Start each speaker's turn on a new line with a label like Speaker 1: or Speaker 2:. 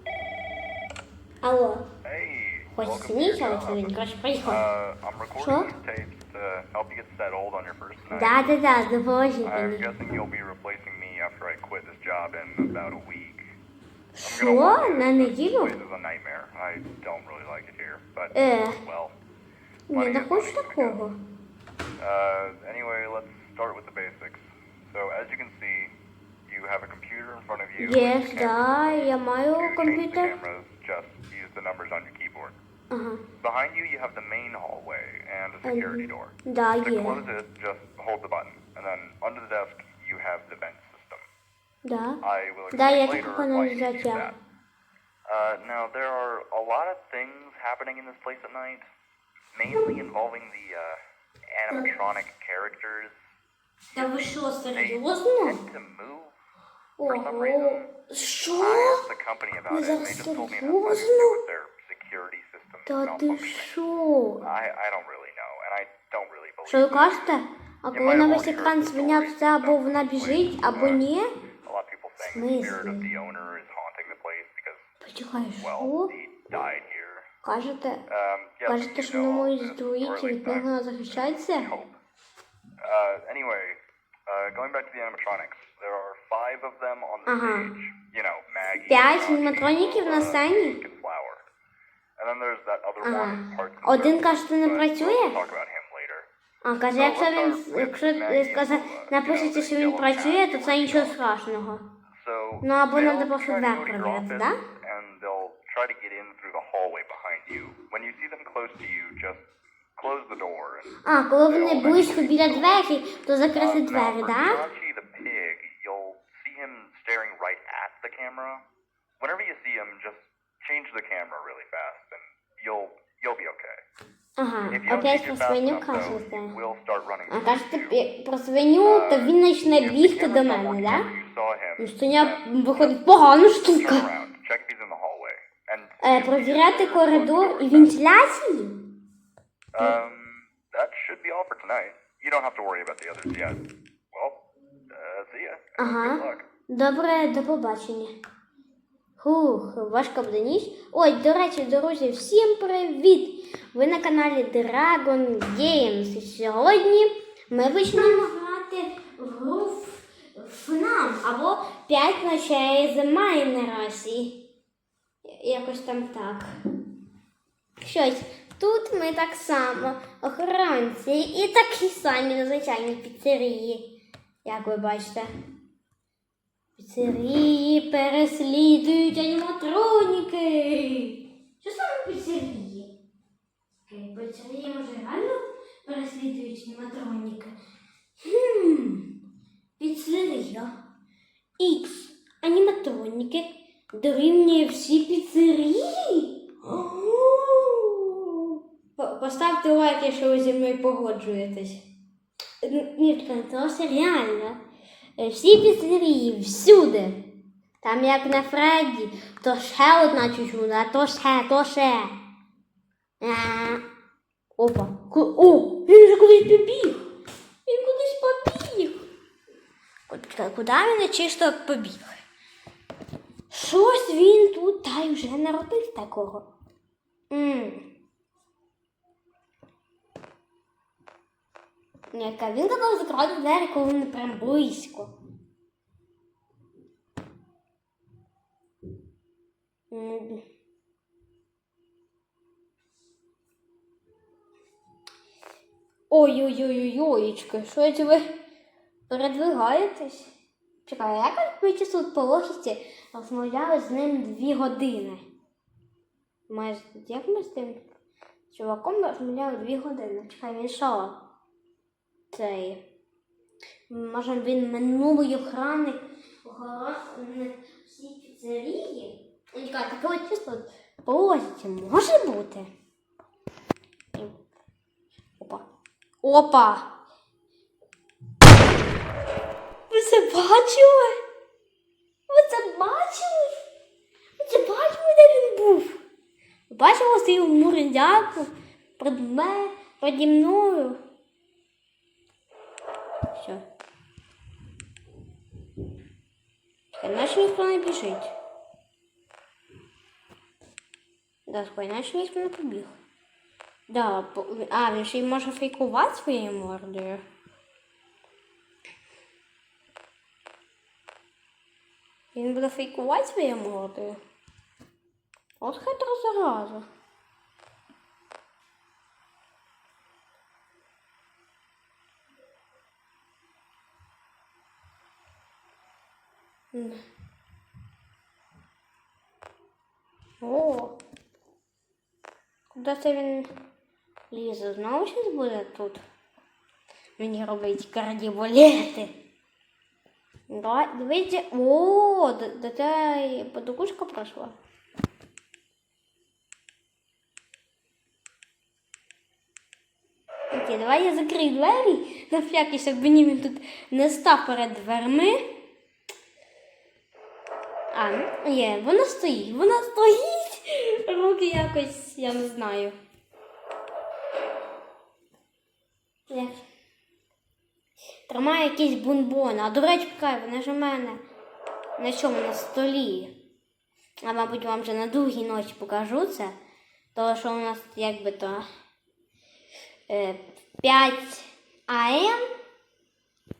Speaker 1: Алло, ніч,
Speaker 2: your
Speaker 1: але це він краще приїхав.
Speaker 2: Uh, night.
Speaker 1: Да, да, да, допоможіть мені. Що? На неділю? Е, не хочу такого.
Speaker 2: Uh, anyway, let's start with the basics. So as you can see, you have a computer in front of you.
Speaker 1: Yes,
Speaker 2: guy,
Speaker 1: am
Speaker 2: I a
Speaker 1: computer?
Speaker 2: cameras, just use the numbers on your keyboard.
Speaker 1: Uh-huh.
Speaker 2: Behind you, you have the main hallway and a security door.
Speaker 1: Da,
Speaker 2: to
Speaker 1: yeah.
Speaker 2: close it, just hold the button. And then under the desk, you have the vent system.
Speaker 1: Da.
Speaker 2: I will explain
Speaker 1: da, yeah,
Speaker 2: later why you need that. Uh, now, there are a lot of things happening in this place at night, mainly involving the uh, animatronic characters
Speaker 1: Та ви що, серйозно? Ого, що?
Speaker 2: Their security system
Speaker 1: Та ти що? Що ви кажете? А коли на весь екран свиня або вона біжить, або ні?
Speaker 2: Of
Speaker 1: Смислі? Почекай, що? Кажете,
Speaker 2: Um,
Speaker 1: кажете, що
Speaker 2: or
Speaker 1: здуріти,
Speaker 2: at
Speaker 1: від нього захищатися?
Speaker 2: Uh, anyway, uh, going back to the animatronics, there are five of them on the
Speaker 1: Ага.
Speaker 2: stage. You know, Maggie,
Speaker 1: П'ять аніматроніків на сцені?
Speaker 2: And Flower. And then there's that other
Speaker 1: Ага.
Speaker 2: one, Parts and
Speaker 1: Один,
Speaker 2: Service,
Speaker 1: кажете, не працює?
Speaker 2: We'll talk about him later.
Speaker 1: А каже, якщо він якщо скаже, напишеться, що він працює, то це нічого страшного.
Speaker 2: So
Speaker 1: Ну або треба просто перевіряти,
Speaker 2: office,
Speaker 1: да?
Speaker 2: And they'll try to get in through the hallway behind you. When you see them close to you, just close the door.
Speaker 1: А, коли вони близько біля двері, то закрити
Speaker 2: Uh,
Speaker 1: двері, да?
Speaker 2: Chachi the pig, you'll see him staring right at the camera. Whenever you see him, just change the camera really fast, and you'll you'll be okay.
Speaker 1: Ага, опять про свиню кажете. А кажете про свиню, то він почне бігти до мене, да? Ну, свиня виходить погана штука. Е, провіряти коридор і вентиляції?
Speaker 2: Um, that should be all for tonight. You don't have to worry about the others yet. Well, uh, see ya. and
Speaker 1: Ага.
Speaker 2: Good luck.
Speaker 1: Добре, до побачення. Хух, важко буде ніч. Ой, до речі, друзі, всім привіт! Ви на каналі Dragon Games. І сьогодні ми почнемо грати в гру FNAM або 5 ночей з Майнерасі. Якось там так. Щось. Тут ми так само охоронці і такі самі на звичайній піцерії, як ви бачите. Піцерії переслідують аніматроніки. Що саме піцерії? Окей, Піцерії може реально переслідують аніматроніки. Хм. Піцерія. Ікс. Аніматроніки дорівнює всі піцерії. Поставте лайк, якщо ви зі мною погоджуєтесь. Н- Ні, це все реально. Е, Всі піцерії всюди. Там як на Фредді, то ще одна чужуна, то ще, то ще. А, Опа. О, він вже кудись побіг. Він кудись побіг. Куди він чисто побіг? Щось він тут та й вже не робив такого. м Яка він казав закривати двері, коли вони прям близько. Ой-ой-ой-ой-ой, що це ви передвигаєтесь? Чекай, як ви часу по логіці розмовляли з ним дві години? Ми, як ми з тим чуваком розмовляли дві години? Чекай, він що? Цей. Може він охранник охорони всій піцерії? І Чекай, таке от чисто по може бути? Опа. Опа! Ви це бачили? Ви це бачили? Ви це бачили, де він був? Ви бачили свою мурендяку перед мене, переді мною? Що? Наче ніхто не біжить. Да, слухай, наче ніхто не побіг. Да, по- а, він ще й може фейкувати своєю мордою. Він буде фейкувати своєю мордою. От хитра зараза. О. Куди це він лізе? Знову щось буде тут? Мені робить кардіолети. Давай, дивіться. О, до, тебе подушка пройшла. Окей, давай я закрию двері на всякий, щоб мені він тут не став перед дверми. А, є, вона стоїть, вона стоїть. Руки якось, я не знаю. Як? Тримає якийсь бунбон. А до речі, чекай, вона ж у мене на чому на столі. А мабуть, вам вже на другій ночі покажу це. Тому що у нас якби то е, 5 АМ.